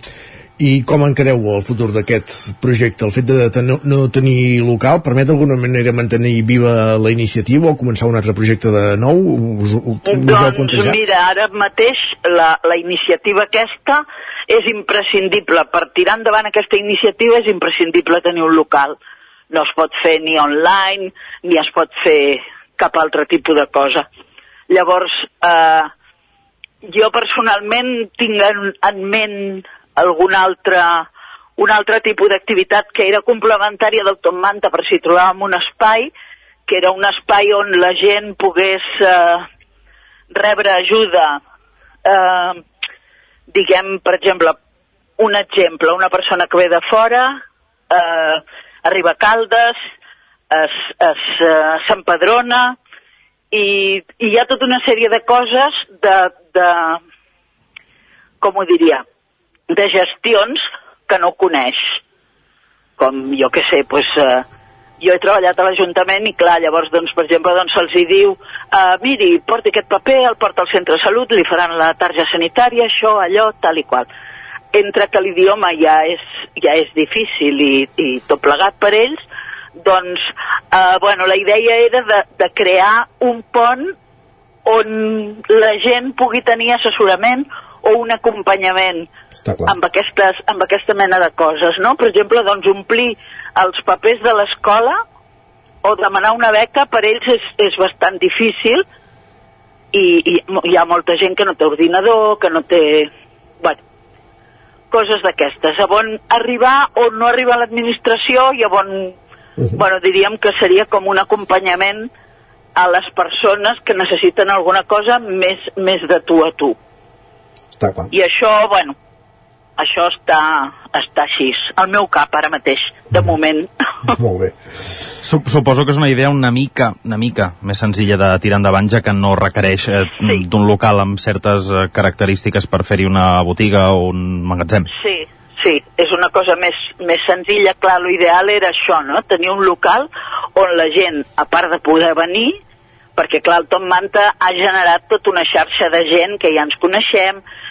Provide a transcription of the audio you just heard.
I com encareu el futur d'aquest projecte? El fet de no tenir local permet d'alguna manera mantenir viva la iniciativa o començar un altre projecte de nou? Us, us, us Doncs plantejat? mira, ara mateix la, la iniciativa aquesta és imprescindible. Per tirar endavant aquesta iniciativa és imprescindible tenir un local. No es pot fer ni online, ni es pot fer cap altre tipus de cosa. Llavors, eh, jo personalment tinc en, en ment algun altre, un altre tipus d'activitat que era complementària del Tom Manta per si trobàvem un espai, que era un espai on la gent pogués eh, rebre ajuda, eh, diguem, per exemple, un exemple, una persona que ve de fora, eh, arriba a Caldes, es, es, eh, s'empadrona, i, i hi ha tota una sèrie de coses de, de com ho diria, de gestions que no coneix. Com, jo que sé, pues, eh, jo he treballat a l'Ajuntament i clar, llavors, doncs, per exemple, doncs se'ls hi diu eh, miri, porti aquest paper, el porta al centre de salut, li faran la tarja sanitària, això, allò, tal i qual. Entre que l'idioma ja és, ja és difícil i, i tot plegat per ells, doncs, eh, bueno, la idea era de, de crear un pont on la gent pugui tenir assessorament o un acompanyament amb, aquestes, amb aquesta mena de coses, no? Per exemple, doncs omplir els papers de l'escola o demanar una beca per ells és, és bastant difícil i, i hi ha molta gent que no té ordinador, que no té... Bueno, coses d'aquestes. A on arribar o no arribar a l'administració i a on, uh -huh. bueno, diríem que seria com un acompanyament a les persones que necessiten alguna cosa més, més de tu a tu. Està clar. I això, bueno, això està, està així, al meu cap ara mateix, de moment. Molt bé. Sup- Suposo que és una idea una mica, una mica més senzilla de tirar endavant, ja que no requereix eh, Sí. d'un local amb certes eh, característiques per fer-hi una botiga o un magatzem. Sí, sí, és una cosa més, més senzilla. Clar, l'ideal era això, no? Tenir un local on la gent, a part de poder venir, perquè clar, el Tom Manta ha generat tota una xarxa de gent que ja ens coneixem,